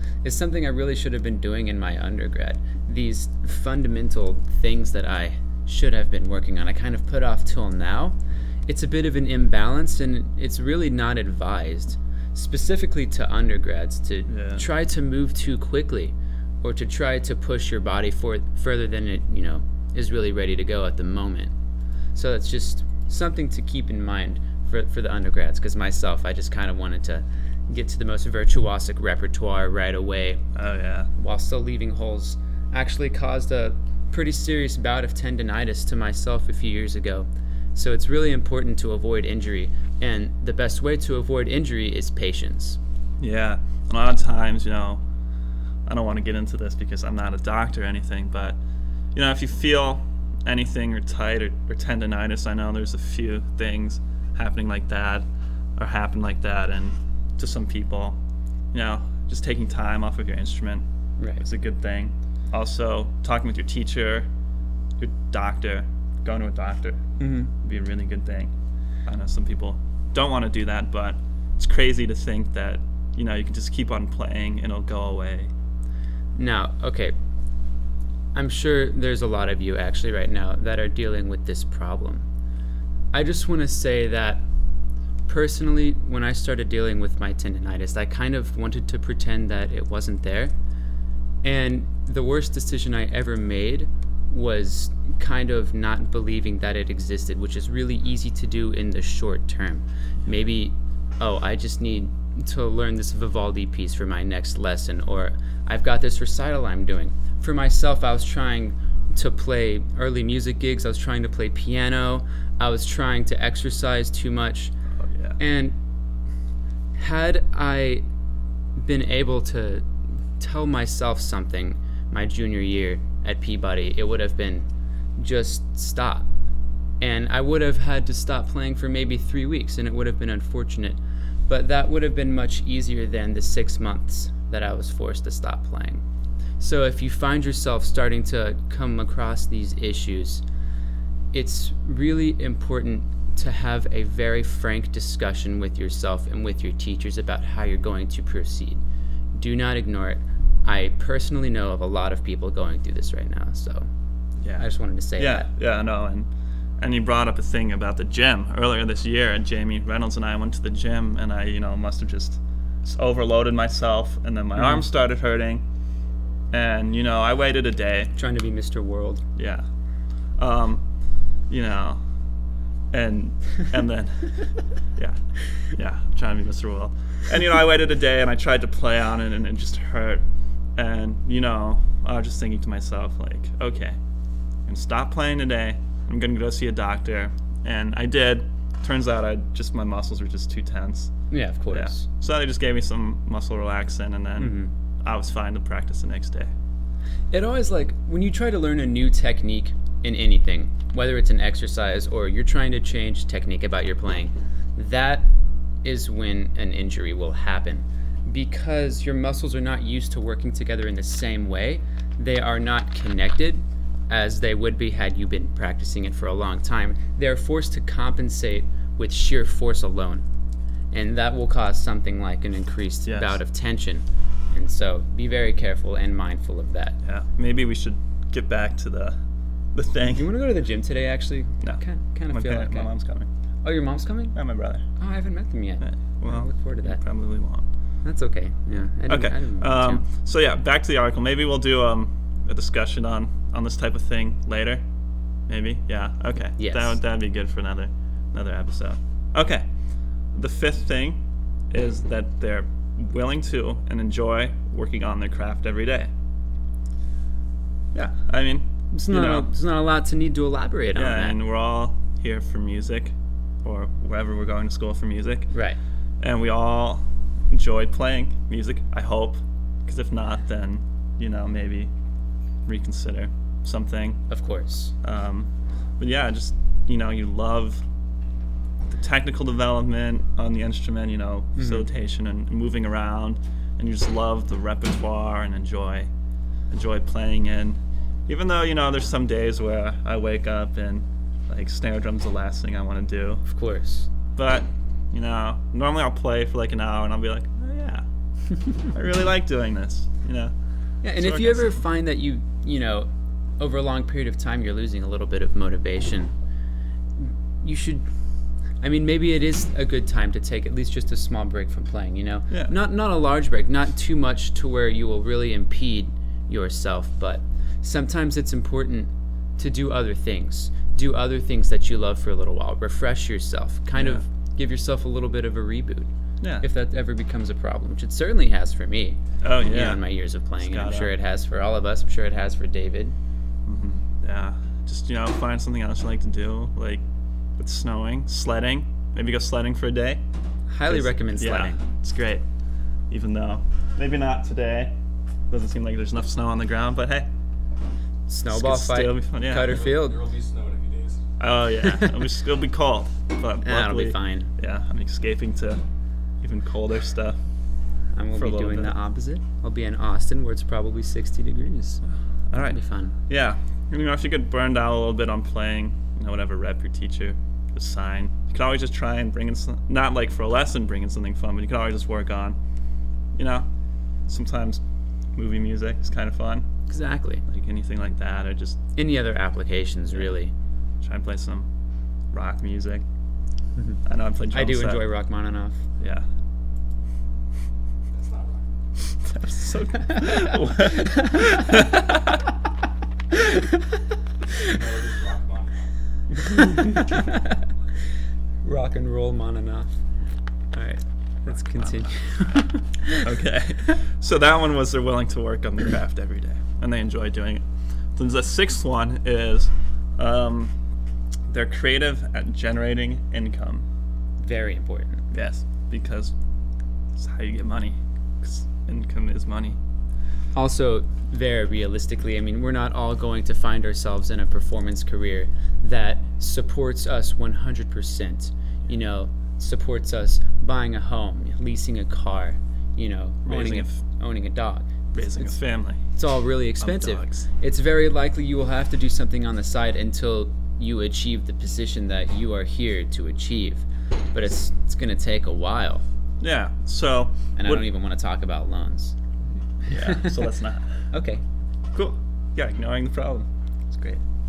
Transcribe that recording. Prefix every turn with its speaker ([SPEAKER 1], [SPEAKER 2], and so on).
[SPEAKER 1] is something i really should have been doing in my undergrad. These fundamental things that i should have been working on i kind of put off till now. It's a bit of an imbalance and it's really not advised specifically to undergrads to
[SPEAKER 2] Yeah.
[SPEAKER 1] try to move too quickly or to try to push your body for further than it you know is really ready to go at the moment. So it's just something to keep in mind for, for the undergrads because myself i just kind of wanted to get to the most virtuosic repertoire right away
[SPEAKER 2] oh yeah
[SPEAKER 1] while still leaving holes actually caused a pretty serious bout of tendonitis to myself a few years ago. So it's really important to avoid injury, and the best way to avoid injury is patience.
[SPEAKER 2] Yeah, a lot of times, you know, I don't want to get into this because I'm not a doctor or anything, but you know, if you feel anything or tight or, or tendonitis, I know there's a few things happening like that or happen like that, and to some people, you know, just taking time off of your instrument
[SPEAKER 1] Right.
[SPEAKER 2] is a good thing. Also, talking with your teacher, your doctor, going to a doctor
[SPEAKER 1] Mm-hmm.
[SPEAKER 2] would be a really good thing. I know some people don't want to do that, but it's crazy to think that you know you can just keep on playing and it'll go away.
[SPEAKER 1] Now, okay, I'm sure there's a lot of you actually right now that are dealing with this problem. I just want to say that personally, when I started dealing with my tendonitis, I kind of wanted to pretend that it wasn't there. And the worst decision I ever made was kind of not believing that it existed, which is really easy to do in the short term. Maybe, oh, I just need to learn this Vivaldi piece for my next lesson, or I've got this recital I'm doing. For myself, I was trying to play early music gigs, I was trying to play piano, I was trying to exercise too much. And had I been able to tell myself something my junior year at Peabody, it would have been just stop. And I would have had to stop playing for maybe three weeks, and it would have been unfortunate. But that would have been much easier than the six months that I was forced to stop playing. So if you find yourself starting to come across these issues, it's really important to have a very frank discussion with yourself and with your teachers about how you're going to proceed. Do not ignore it. I personally know of a lot of people going through this right now, so
[SPEAKER 2] Yeah.
[SPEAKER 1] I just wanted to say
[SPEAKER 2] yeah,
[SPEAKER 1] that.
[SPEAKER 2] yeah, no, and and you brought up a thing about the gym earlier this year. And Jamie Reynolds and I went to the gym, and I, you know, must have just, overloaded myself, and then my
[SPEAKER 1] Mhm.
[SPEAKER 2] arm started hurting, and you know, I waited a day.
[SPEAKER 1] Trying to be Mr. World.
[SPEAKER 2] Yeah, um, you know, and and then yeah, yeah, trying to be Mr. Will, and you know, I waited a day, and I tried to play on it, and it just hurt, and you know, I was just thinking to myself like, okay, I'm gonna stop playing today. I'm gonna go see a doctor, and I did. Turns out I just my muscles were just too tense.
[SPEAKER 1] Yeah, of
[SPEAKER 2] Yeah.
[SPEAKER 1] course.
[SPEAKER 2] So they just gave me some muscle relaxant, and then
[SPEAKER 1] Mhm.
[SPEAKER 2] I was fine to practice the next day.
[SPEAKER 1] It always like when you try to learn a new technique in anything, whether it's an exercise or you're trying to change technique about your playing, that is when an injury will happen because your muscles are not used to working together in the same way. They are not connected as they would be had you been practicing it for a long time. They are forced to compensate with sheer force alone. And that will cause something like an increased
[SPEAKER 2] Yes.
[SPEAKER 1] bout of tension. And so be very careful and mindful of that.
[SPEAKER 2] Yeah, maybe we should get back to the the thing.
[SPEAKER 1] You want to go to the gym today, actually?
[SPEAKER 2] No.
[SPEAKER 1] Kind, kind
[SPEAKER 2] my,
[SPEAKER 1] of feel
[SPEAKER 2] parent-
[SPEAKER 1] like
[SPEAKER 2] my
[SPEAKER 1] I-
[SPEAKER 2] mom's coming.
[SPEAKER 1] Oh, your mom's coming?
[SPEAKER 2] And my brother.
[SPEAKER 1] Oh, I haven't met them yet.
[SPEAKER 2] Yeah,
[SPEAKER 1] Well, I look forward to that.
[SPEAKER 2] Probably won't.
[SPEAKER 1] That's okay. Yeah. I didn't,
[SPEAKER 2] Okay.
[SPEAKER 1] I didn't want
[SPEAKER 2] Um, so yeah, back to the article. Maybe we'll do um, a discussion on on this type of thing later. Maybe. Yeah. Okay.
[SPEAKER 1] Yes.
[SPEAKER 2] That would that'd be good for another another episode. Okay. The fifth thing is that they're willing to and enjoy working on their craft every day. Yeah. I mean,
[SPEAKER 1] It's
[SPEAKER 2] you
[SPEAKER 1] not,
[SPEAKER 2] know,
[SPEAKER 1] a, there's not a lot to need to elaborate on
[SPEAKER 2] yeah, and we're all here for music, or wherever we're going to school for music.
[SPEAKER 1] right.
[SPEAKER 2] and we all enjoy playing music. I hope, because if not, then you know maybe reconsider. something.
[SPEAKER 1] Of course.
[SPEAKER 2] Um, but yeah, just you know, you love the technical development on the instrument, you know,
[SPEAKER 1] Mhm.
[SPEAKER 2] facilitation and moving around, and you just love the repertoire and enjoy enjoy playing in. Even though you know, there's some days where I wake up and like snare drum's the last thing I want to do.
[SPEAKER 1] Of course.
[SPEAKER 2] But you know, normally I'll play for like an hour and I'll be like, oh yeah, I really like doing this. You know.
[SPEAKER 1] Yeah, and
[SPEAKER 2] So
[SPEAKER 1] if you ever find that you, you know, over a long period of time you're losing a little bit of motivation, you should I mean maybe it is a good time to take at least just a small break from playing, you know?
[SPEAKER 2] Yeah.
[SPEAKER 1] Not not a large break, not too much to where you will really impede yourself, but sometimes it's important to do other things. Do other things that you love for a little while. Refresh yourself. Kind
[SPEAKER 2] Yeah.
[SPEAKER 1] of give yourself a little bit of a reboot.
[SPEAKER 2] Yeah.
[SPEAKER 1] If that ever becomes a problem, which it certainly has for me
[SPEAKER 2] oh
[SPEAKER 1] yeah. in my years of playing. And I'm sure it has for all of us. I'm sure it has for David.
[SPEAKER 2] hmm Yeah, just you know, find something else you like to do, like with snowing, sledding. Maybe go sledding for a day.
[SPEAKER 1] Highly recommend sledding.
[SPEAKER 2] yeah,
[SPEAKER 1] sledding.
[SPEAKER 2] it's great. Even though maybe not today, doesn't seem like there's enough snow on the ground. But hey,
[SPEAKER 1] Snowball
[SPEAKER 2] could
[SPEAKER 1] fight,
[SPEAKER 2] still be fun, yeah.
[SPEAKER 1] Cutter
[SPEAKER 3] There
[SPEAKER 1] Field.
[SPEAKER 3] will be snow in a few days.
[SPEAKER 2] oh yeah, it'll, be, it'll be cold, but
[SPEAKER 1] That'll be fine.
[SPEAKER 2] Yeah, I'm escaping to even colder stuff.
[SPEAKER 1] I'm gonna be doing
[SPEAKER 2] bit.
[SPEAKER 1] the opposite. I'll be in Austin where it's probably 60 degrees.
[SPEAKER 2] All right, It'll
[SPEAKER 1] be fun.
[SPEAKER 2] yeah. You know, if you get burned out a little bit on playing, you know, whatever rep your teacher sign. you can always just try and bring in some, not like for a lesson, bring in something fun, but you can always just work on, you know, sometimes movie music is kind of fun,
[SPEAKER 1] Exactly.
[SPEAKER 2] like anything like that, or just
[SPEAKER 1] Any other applications, really.
[SPEAKER 2] try and play some rock music. Mm-hmm. I know I play drum
[SPEAKER 1] I do
[SPEAKER 2] set.
[SPEAKER 1] enjoy Rachmaninoff.
[SPEAKER 2] Yeah.
[SPEAKER 3] That's not right.
[SPEAKER 2] That was so
[SPEAKER 3] No, it is Rachmaninoff.
[SPEAKER 1] Rock and roll Maninoff. All right, let's continue.
[SPEAKER 2] okay. So that one was they're willing to work on the craft every day, and they enjoy doing it. Then the sixth one is um, they're creative at generating income.
[SPEAKER 1] Very important.
[SPEAKER 2] Yes, because it's how you get money. income is money.
[SPEAKER 1] also very realistically i mean we're not all going to find ourselves in a performance career that supports us 100% you know supports us buying a home leasing a car you know owning
[SPEAKER 2] Raising
[SPEAKER 1] a,
[SPEAKER 2] a f-
[SPEAKER 1] owning a dog
[SPEAKER 2] Raising
[SPEAKER 1] it's,
[SPEAKER 2] a family.
[SPEAKER 1] it's all really expensive it's very likely you will have to do something on the side until you achieve the position that you are here to achieve but it's it's going to take a while
[SPEAKER 2] Yeah. So.
[SPEAKER 1] and i don't even want to talk about loans
[SPEAKER 2] Yeah. So let's not.
[SPEAKER 1] okay
[SPEAKER 2] Cool. Yeah, ignoring the problem. It's great.